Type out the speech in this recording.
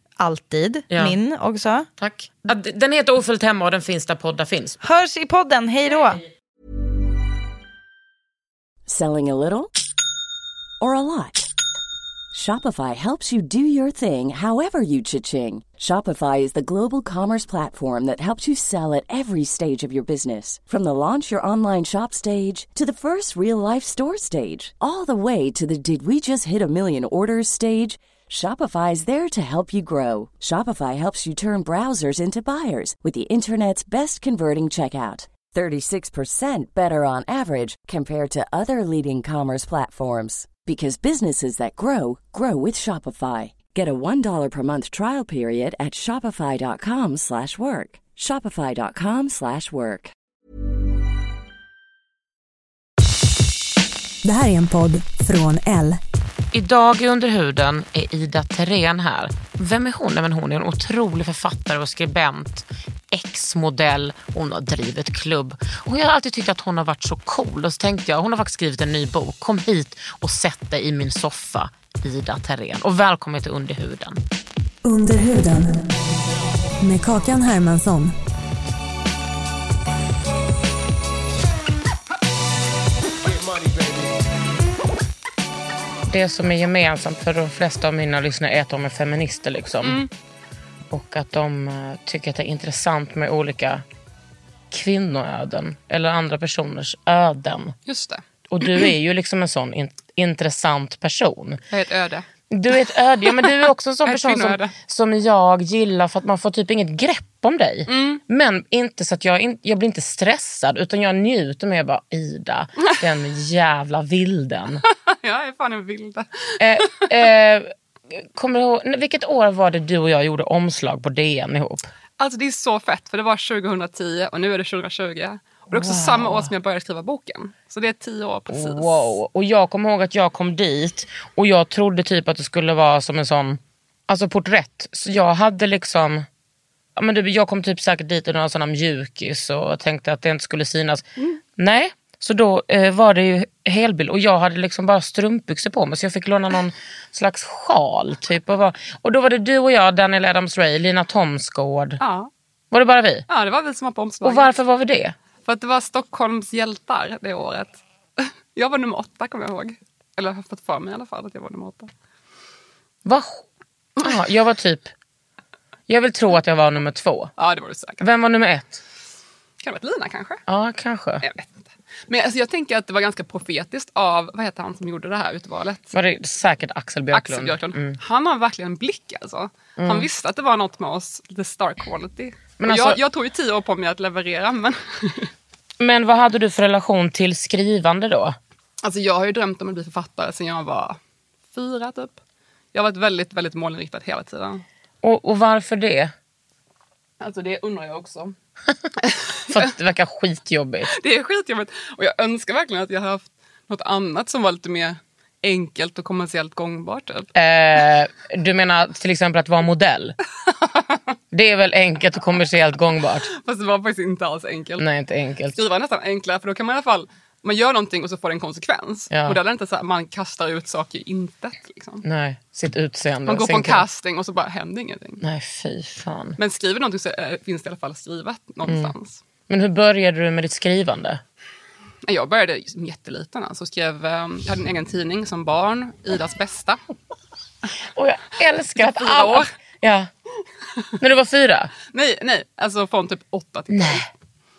Alltid. Ja. Min också. Tack. Den heter Ofullt hemma och den finns där poddar finns. Hörs i podden, hej då! Selling a little or a lot? Shopify helps you do your thing however you cha-ching. Shopify is the global commerce platform that helps you sell at every stage of your business. From the launch your online shop stage to the first real life store stage, all the way to the did we just hit a million orders stage. Shopify is there to help you grow. Shopify helps you turn browsers into buyers with the internet's best converting checkout. 36% better on average compared to other leading commerce platforms because businesses that grow grow with Shopify. Get a $1 per month trial period at shopify.com/work. slash work. shopify.com/work. slash work. Det här är en podd från L. Idag i Under huden är Ida Terén här. Vem är hon? Nej, men hon är en otrolig författare och skribent, ex-modell. Hon har drivit klubb. Och jag har alltid tyckt att hon har varit så cool. Och så tänkte jag, hon har faktiskt skrivit en ny bok. Kom hit och sätt dig i min soffa, Ida Terén. Och välkommen till Under huden. Under huden. Med Kakan Hermansson. Det som är gemensamt för de flesta av mina lyssnare är att de är feminister. Liksom. Och att de eh, tycker att det är intressant med olika kvinnoöden eller andra personers öden. Just det. Och du är ju liksom en sån in- intressant person. Jag är ett öde. Du är ett öde, ja, men du är också en sån person som, som jag gillar för att man får typ inget grepp om dig. Mm. Men inte så att jag, in, jag blir inte stressad utan jag njuter med bara Ida, den jävla vilden. jag är fan en vilde. eh, eh, kommer du vilket år var det du och jag gjorde omslag på DN ihop? Alltså det är så fett för det var 2010 och nu är det 2020. Och det är också samma år som jag började skriva boken. Så det är tio år precis. Wow. Och jag kommer ihåg att jag kom dit och jag trodde typ att det skulle vara som en sån alltså porträtt. Så jag hade liksom men du, jag kom typ säkert dit i några såna mjukis och tänkte att det inte skulle synas. Nej, så då eh, var det ju helbild och jag hade liksom bara strumpbyxor på mig så jag fick låna någon slags sjal. Typ, och, var, och då var det du och jag, Daniel Adams-Ray, Lina Thomsgård. Ja. Var det bara vi? ja, det var vi som var på omslaget. Och varför var vi det? För att det var Stockholms hjältar det året. Jag var nummer åtta kommer jag ihåg. Eller har fått för mig i alla fall att jag var nummer åtta. Va? Aha, jag var typ... Jag vill tro att jag var nummer två. Ja, det var det säkert. Vem var nummer ett? Kan det ha varit Lina kanske? Ja, kanske. Jag vet inte. Men alltså, jag tänker att det var ganska profetiskt av, vad heter han som gjorde det här urvalet? Var det säkert Axel Björklund? Axel Björklund. Mm. Han har verkligen en blick alltså. Han visste att det var något med oss, lite star quality. Men alltså- jag, jag tog ju tio år på mig att leverera men Men vad hade du för relation till skrivande då? alltså, jag har ju drömt om att bli författare sedan jag var fyra typ. Jag har varit väldigt, väldigt målinriktad hela tiden. Och, och varför det? Alltså det undrar jag också. För att det verkar skitjobbigt. Det är skitjobbigt. Och jag önskar verkligen att jag haft något annat som var lite mer enkelt och kommersiellt gångbart. Typ. Eh, du menar till exempel att vara modell? Det är väl enkelt och kommersiellt gångbart? Fast det var faktiskt inte alls enkelt. Nej, inte enkelt. Skriva är nästan enklare för då kan man i alla fall man gör någonting och så får det en konsekvens. Ja. Modell är inte så att man kastar ut saker i intet. Liksom. Nej, sitt utseende. Man går på en casting och så bara händer ingenting. Nej, fy fan. Men skriver någonting så eh, finns det i alla fall skrivet någonstans. Men hur började du med ditt skrivande? Jag började som jätteliten. Alltså, skrev, eh, jag hade en egen tidning som barn, Idas bästa. Och jag älskar att alla... år. Ja. När du var fyra? Nej, nej, alltså från typ åtta till tolv.